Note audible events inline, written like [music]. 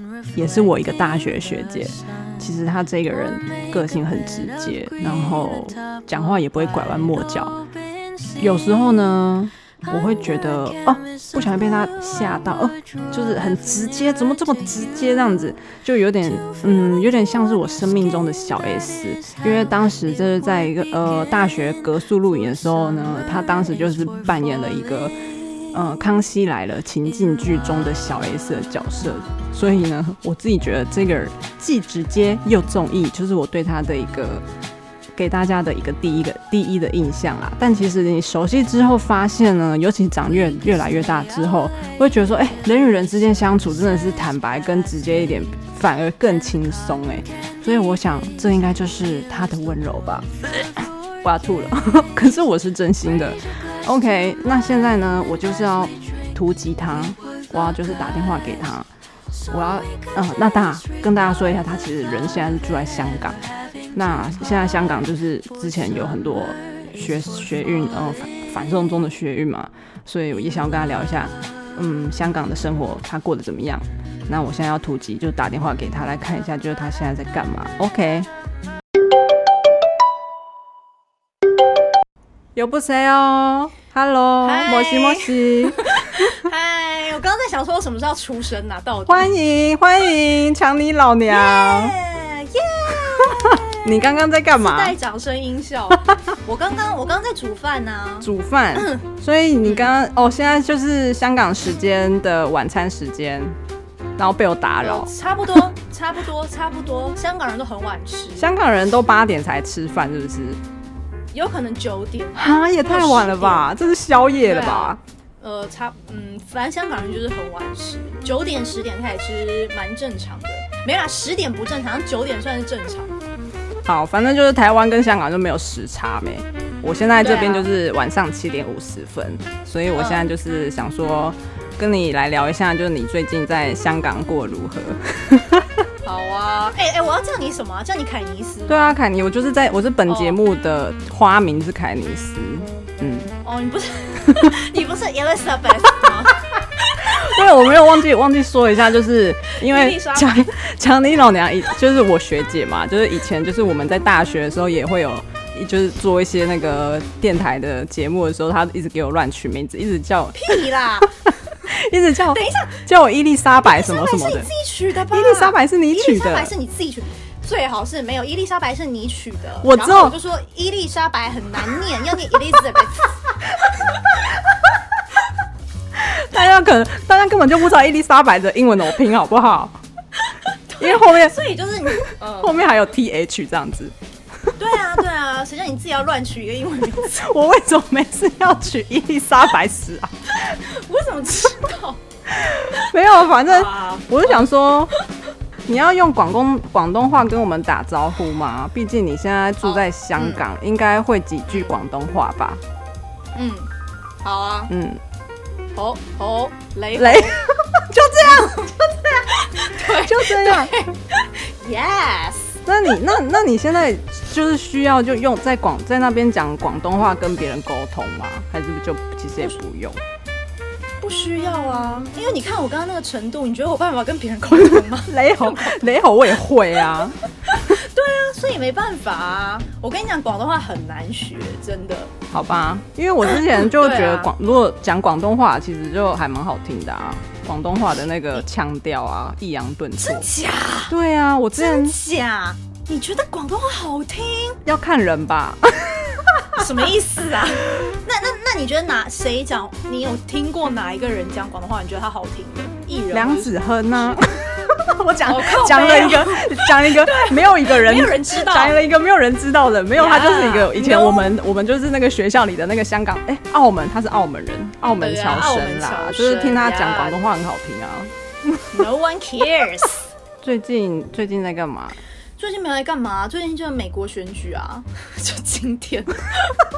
也是我一个大学学姐。其实她这个人个性很直接，然后讲话也不会拐弯抹角。有时候呢，我会觉得哦，不小心被她吓到，哦，就是很直接，怎么这么直接这样子，就有点嗯，有点像是我生命中的小 S。因为当时就是在一个呃大学格宿露营的时候呢，她当时就是扮演了一个。呃，《康熙来了》情境剧中的小 S 的角色，所以呢，我自己觉得这个人既直接又中意，就是我对他的一个给大家的一个第一个第一的印象啦。但其实你熟悉之后发现呢，尤其长越越来越大之后，会觉得说，哎、人与人之间相处真的是坦白跟直接一点，反而更轻松哎。所以我想，这应该就是他的温柔吧。我要吐了， [laughs] 可是我是真心的。OK，那现在呢，我就是要突击他，我要就是打电话给他，我要嗯、那大跟大家说一下，他其实人现在是住在香港。那现在香港就是之前有很多学学运，呃反反送中的学运嘛，所以我也想要跟他聊一下，嗯，香港的生活他过得怎么样？那我现在要突击，就打电话给他来看一下，就是他现在在干嘛？OK。有不谁哦，Hello，嗨莫西莫西，嗨，我刚刚在想说什么时候出生啊？到底欢迎欢迎，强尼老娘，耶耶！你刚刚在干嘛？带掌声音 [laughs] 效。我刚刚我刚刚在煮饭呢、啊。煮饭，所以你刚刚哦，现在就是香港时间的晚餐时间，然后被我打扰。差不 [laughs] 多，差不多，差不多。香港人都很晚吃，香港人都八点才吃饭，是不是？有可能九点，哈，也太晚了吧，这是宵夜了吧？呃，差嗯，反正香港人就是很晚吃，九点十点开始吃，蛮正常的。没啦，十点不正常，九点算是正常。啊好，反正就是台湾跟香港就没有时差没。我现在这边对就啊嗯是晚上七点五十分，所以我现在就是想说，跟你来聊一下，就是你最近在香港过如何？好啊，哎、哎、我要叫你什么、啊？叫你凯尼斯吗？对啊，凯尼，我就是在我是本节目的花名是凯尼斯，嗯。哦，你不 [laughs] 是你不是 Elizabeth 吗？对，我没有忘记忘记说一下，就是因为丽莎强强尼老娘以就是我学姐嘛，就是以前就是我们在大学的时候也会有就是做一些那个电台的节目的时候，他一直给我乱取名字，一直叫我，屁啦！一直叫我，等一下，叫我伊丽莎白什伊丽么莎哦白什么是的你自。己取的吧？伊丽莎白是你取的伊丽莎白是你自己取。最好是没有伊丽莎白是你取的，我然知道后我就说伊丽莎白很难念，要念 Elizabeth。大家可能大家根本就不知道伊丽莎白的英文怎么拼，好 [laughs] 不好？因为后面所以就是你， [laughs] 嗯，后面还有 T H 这样子，对啊，对啊，谁叫你自己要乱取一个英文名字？ [laughs] 我为什么每次要取伊丽莎白死啊？我怎么知道？ [laughs] 没有，反正啊我就想说，你要用广东广东话跟我们打招呼嘛，毕竟你现在住在香港，应该会几句广东话吧？嗯，好啊，嗯，哦哦，雷雷， [laughs] 就这样，就这样，就这样。 ，yes，那你那那你现在就是需要就用在广在那边讲广东话跟别人沟通吗？还是就其实也不用？不需要啊，因为你看我刚刚那个程度，你觉得我有办法跟别人沟通 [laughs] 吗？雷吼雷吼我也会啊，对啊，所以没办法啊。我跟你讲，广东话很难学，真的。好吧？因为我之前就觉对得啊广、如果讲广东话，其实就还蛮好听的啊，广东话的那个腔调啊，抑扬顿挫。嗯假对啊，我之前假？你觉得广东话好听？要看人吧，什么意思 [laughs] 啊？那那那你觉得哪谁讲？你有听过哪一个人讲广东话？你觉得他好听的艺人？梁子 [laughs] 亨呢、我讲哦靠讲了背哦一个，讲了一个，没有一个人，没有人知道讲了一个没有人知道的，没有，呀他就是一个以前 no 我们我们就是那个学校里的那个香港，哎，澳门，他是澳门人，澳门对侨啊澳门生啦，侨就是听他生讲呀广东话很好听啊。 ，No one cares。最近最近在干嘛？最近没有在干嘛？最近就是美国选举 [laughs] 啊，就今天，